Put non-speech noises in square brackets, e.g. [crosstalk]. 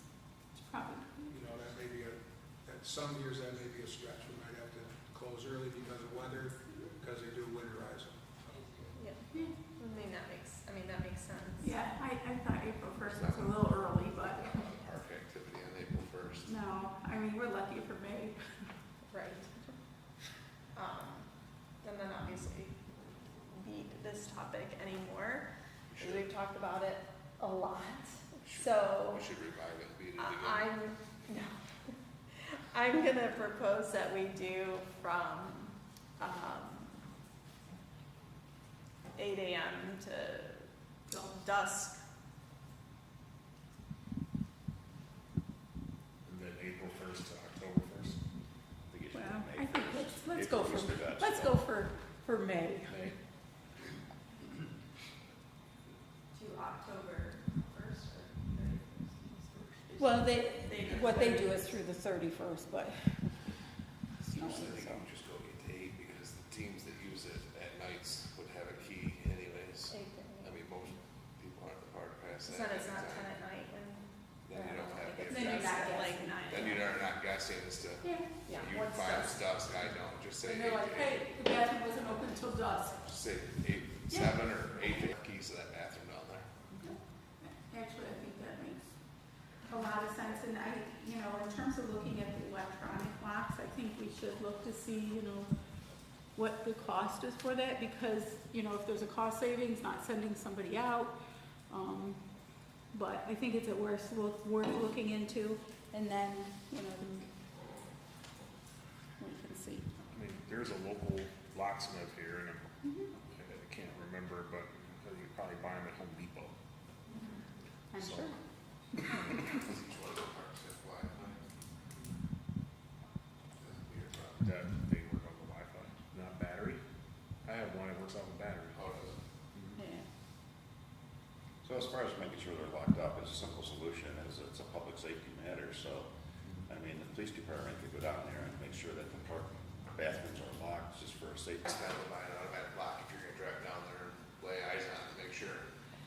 Some years that may be a stretch, we might have to close early because of weather, because they do winterize them. Yeah, I mean, that makes, I mean, that makes sense. Yeah, I, I thought April first was a little early, but Park activity on April first. no, I mean, we're lucky for May. Right. Um, and then obviously beat this topic anymore, because we've talked about it a lot. So We should revive it, and beat it I- again. I'm, no, [laughs] I'm gonna propose that we do from, um, eight AM to dusk. And then April first to October first. I think it should Well, be May I think, 1st. let's, let's go for, April first or dusk. let's go for, for May. May, To October first or thirty-first? Well, they, what they do is through the thirty-first, but. it's not Usually they so. can just go get to eight because the teams that use it at nights would have a key anyways. I mean, most people aren't the park past So that. then it's not ten at anytime. night and. Then you don't have. Then to you're guess. not guessing. like nine. Then you're not guessing as to, Yeah. Yeah, you what's find dusk? stuff, I don't, just say And eight they're like, to hey, eight. the bathroom wasn't open till dusk. Just Say eight, Yeah. seven or eight keys to that bathroom down there. Actually, I think that makes a lot of sense, and I, you know, in terms of looking at the electronic locks, I think we should look to see, you know, what the cost is for that, because, you know, if there's a cost savings, not sending somebody out, um, but I think it's a worth, look- worth looking into, and then, you know, then we can see. I mean, there's a local locksmith here and I'm- I can't remember, but you could probably buy them at Home Depot. I'm So- sure. Because each one of the parks has Wi-Fi. That's a weird problem. That they work on the Wi-Fi, not battery. I have one that works off a battery. How does it? Yeah. Oh, So as far as making sure they're locked up, it's a simple solution, is it's a public safety matter, so, I mean, the police department could go down there and make sure that the park bathrooms are locked, just for a safety. It's kind of an automatic lock if you're gonna drive down there and lay eyes on it, make sure.